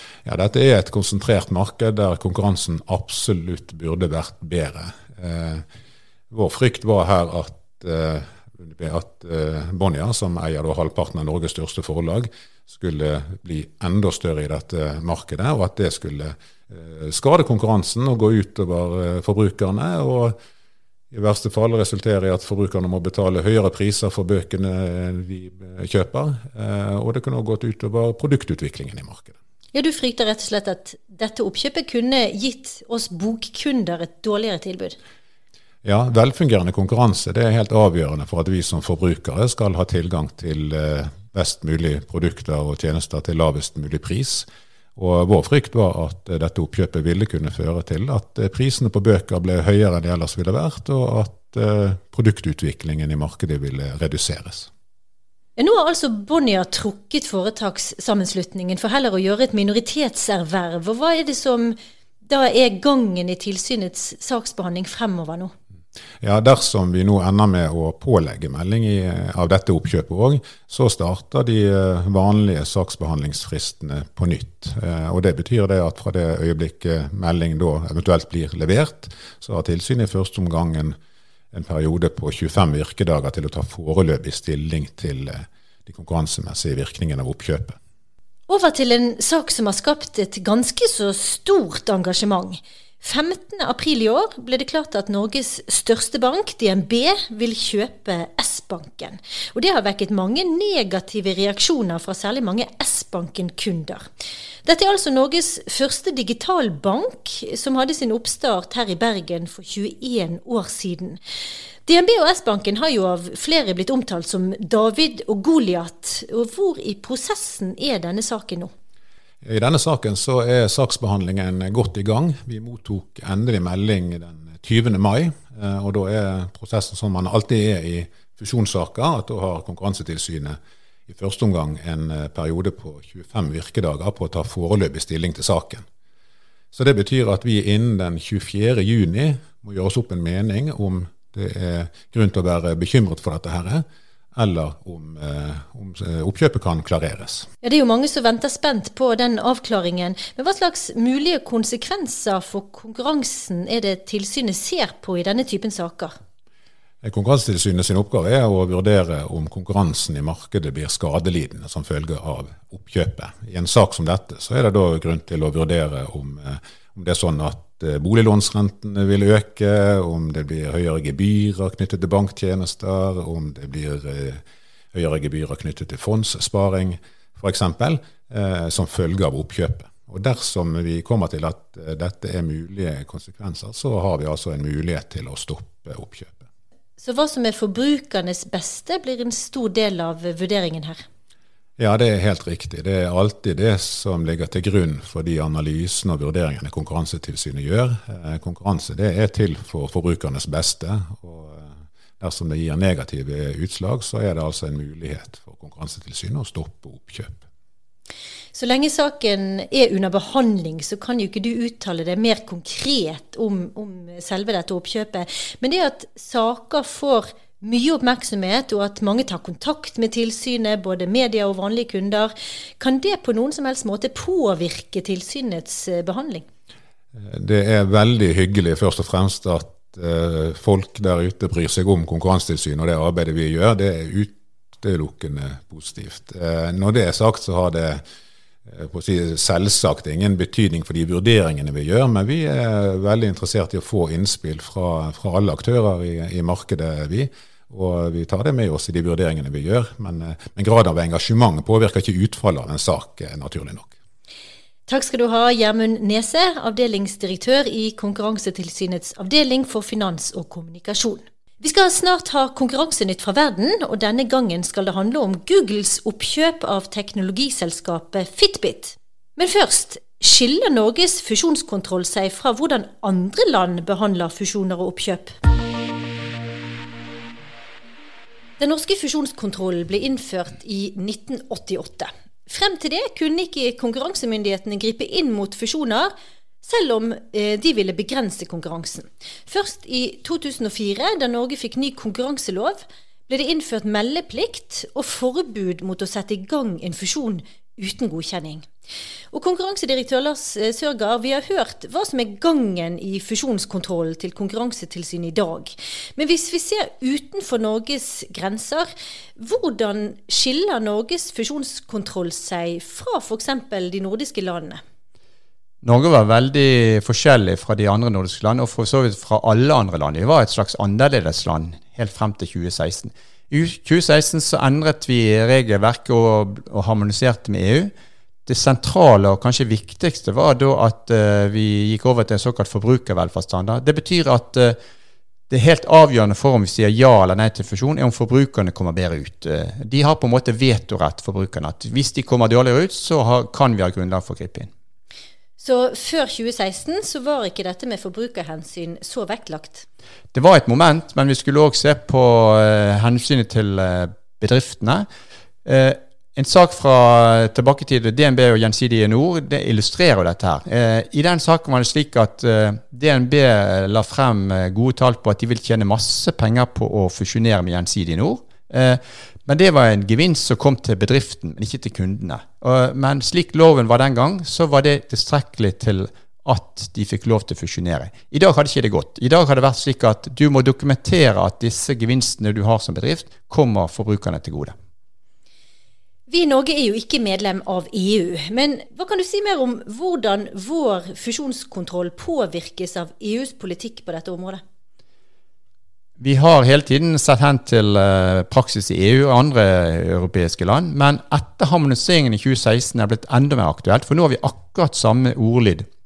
Ja, Dette er et konsentrert marked der konkurransen absolutt burde vært bedre. Eh, vår frykt var her at, eh, at eh, Bonnier, som eier halvparten av Norges største forlag, skulle bli enda større i dette markedet, og at det skulle eh, skade konkurransen og gå utover eh, forbrukerne. og i verste fall resultere i at forbrukerne må betale høyere priser for bøkene de kjøper. Eh, og det kunne også gått utover produktutviklingen i markedet. Ja, Du frykter rett og slett at dette oppkjøpet kunne gitt oss bokkunder et dårligere tilbud? Ja, velfungerende konkurranse det er helt avgjørende for at vi som forbrukere skal ha tilgang til eh, best mulig produkter og tjenester til lavest mulig pris. Og Vår frykt var at eh, dette oppkjøpet ville kunne føre til at eh, prisene på bøker ble høyere enn de ellers ville vært, og at produktutviklingen i markedet ville reduseres. Nå har altså Bonnier trukket foretakssammenslutningen for heller å gjøre et minoritetserverv. Og hva er det som da er gangen i tilsynets saksbehandling fremover nå? Ja, Dersom vi nå ender med å pålegge melding i, av dette oppkjøpet òg, så starter de eh, vanlige saksbehandlingsfristene på nytt. Eh, og Det betyr det at fra det øyeblikket melding da eventuelt blir levert, så har tilsynet i første omgang en periode på 25 virkedager til å ta foreløpig stilling til eh, de konkurransemessige virkningene av oppkjøpet. Over til en sak som har skapt et ganske så stort engasjement. 15. april i år ble det klart at Norges største bank, DNB, vil kjøpe S-banken. Og Det har vekket mange negative reaksjoner fra særlig mange S-banken-kunder. Dette er altså Norges første digitalbank, som hadde sin oppstart her i Bergen for 21 år siden. DNB og S-banken har jo av flere blitt omtalt som David og Goliat. Hvor i prosessen er denne saken nå? I denne saken så er saksbehandlingen godt i gang. Vi mottok endelig melding den 20. mai. Eh, og da er prosessen som man alltid er i fusjonssaker, at da har Konkurransetilsynet i første omgang en eh, periode på 25 virkedager på å ta foreløpig stilling til saken. Så det betyr at vi innen den 24. juni må gjøre oss opp en mening om det er grunn til å være bekymret for dette her, eller om, eh, om, eh, oppkjøpet kan klareres. Ja, Det er jo mange som venter spent på den avklaringen. Men hva slags mulige konsekvenser for konkurransen er det tilsynet ser på i denne typen saker? Eh, Konkurransetilsynet sin oppgave er å vurdere om konkurransen i markedet blir skadelidende som følge av oppkjøpet. I en sak som dette så er det da grunn til å vurdere om, om det er sånn at Eh, boliglånsrentene vil øke, om det blir høyere gebyrer knyttet til banktjenester, om det blir eh, høyere gebyrer knyttet til fondssparing f.eks., eh, som følge av oppkjøpet. Og Dersom vi kommer til at dette er mulige konsekvenser, så har vi altså en mulighet til å stoppe oppkjøpet. Så hva som er forbrukernes beste, blir en stor del av vurderingen her? Ja, det er helt riktig. Det er alltid det som ligger til grunn for de analysene og vurderingene Konkurransetilsynet gjør. Eh, konkurranse er til for forbrukernes beste. og eh, Dersom det gir negative utslag, så er det altså en mulighet for Konkurransetilsynet å stoppe oppkjøp. Så lenge saken er under behandling, så kan jo ikke du uttale deg mer konkret om, om selve dette oppkjøpet. Men det at saker får mye oppmerksomhet, og at mange tar kontakt med tilsynet, både media og vanlige kunder. Kan det på noen som helst måte påvirke tilsynets eh, behandling? Det er veldig hyggelig først og fremst at uh, folk der ute bryr seg om Konkurransetilsynet og det arbeidet vi gjør. Det er utelukkende positivt. Uh, når det er sagt, så har det si, selvsagt ingen betydning for de vurderingene vi gjør, men vi er veldig interessert i å få innspill fra, fra alle aktører i, i, markedet. vi, Og vi tar det med oss i de vurderingene vi gjør. Men, men graden av engasjement påvirker ikke utfallet av en sak, naturlig nok. Takk skal du ha, Gjermund Nese, avdelingsdirektør i Konkurransetilsynets avdeling for finans og kommunikasjon. Vi skal snart ha Konkurransenytt fra verden, og denne gangen skal det handle om Googles oppkjøp av teknologiselskapet Fitbit. Men først, Skiller Norges fusjonskontroll seg fra hvordan andre land behandler fusjoner og oppkjøp? Den norske fusjonskontrollen ble innført i 1988. Frem til det kunne ikke konkurransemyndighetene gripe inn mot fusjoner, selv om eh, de ville begrense konkurransen. Først i 2004, da Norge fikk ny konkurranselov, ble det innført meldeplikt og forbud mot å sette i gang en fusjon uten godkjenning. Og Konkurransedirektør Lars eh, Sørgaard, vi har hørt hva som er gangen i fusjonskontrollen til Konkurransetilsynet i dag. Men hvis vi ser utenfor Norges grenser, hvordan skiller Norges fusjonskontroll seg fra f.eks. de nordiske landene? Norge var veldig forskjellig fra de andre nordiske land, og for så vidt fra alle andre land. Vi var et slags annerledesland helt frem til 2016. I 2016 så endret vi regelverket og, og harmoniserte med EU. Det sentrale og kanskje viktigste var da at uh, vi gikk over til en såkalt forbrukervelferdsstandard. Det betyr at uh, det helt avgjørende for om vi sier ja eller nei til fusjon, er om forbrukerne kommer bedre ut. Uh, de har på en måte vetorett, forbrukerne. at Hvis de kommer dårligere ut, så har, kan vi ha grunnlag for å gripe inn. Så før 2016 så var ikke dette med forbrukerhensyn så vektlagt? Det var et moment, men vi skulle òg se på hensynet til bedriftene. En sak fra tilbake til DNB og Gjensidige Nord det illustrerer dette. her. Eh, I den saken var det slik at eh, DNB la frem eh, gode tall på at de vil tjene masse penger på å fusjonere med Gjensidige Nord. Men det var en gevinst som kom til bedriften, men ikke til kundene. Men slik loven var den gang, så var det tilstrekkelig til at de fikk lov til å fusjonere. I dag hadde ikke det gått. I dag har det vært slik at du må dokumentere at disse gevinstene du har som bedrift, kommer forbrukerne til gode. Vi i Norge er jo ikke medlem av EU, men hva kan du si mer om hvordan vår fusjonskontroll påvirkes av EUs politikk på dette området? Vi har hele tiden sett hen til eh, praksis i EU og andre europeiske land, men etter harmoniseringen i 2016 er det blitt enda mer aktuelt, for nå har vi akkurat samme ordlyd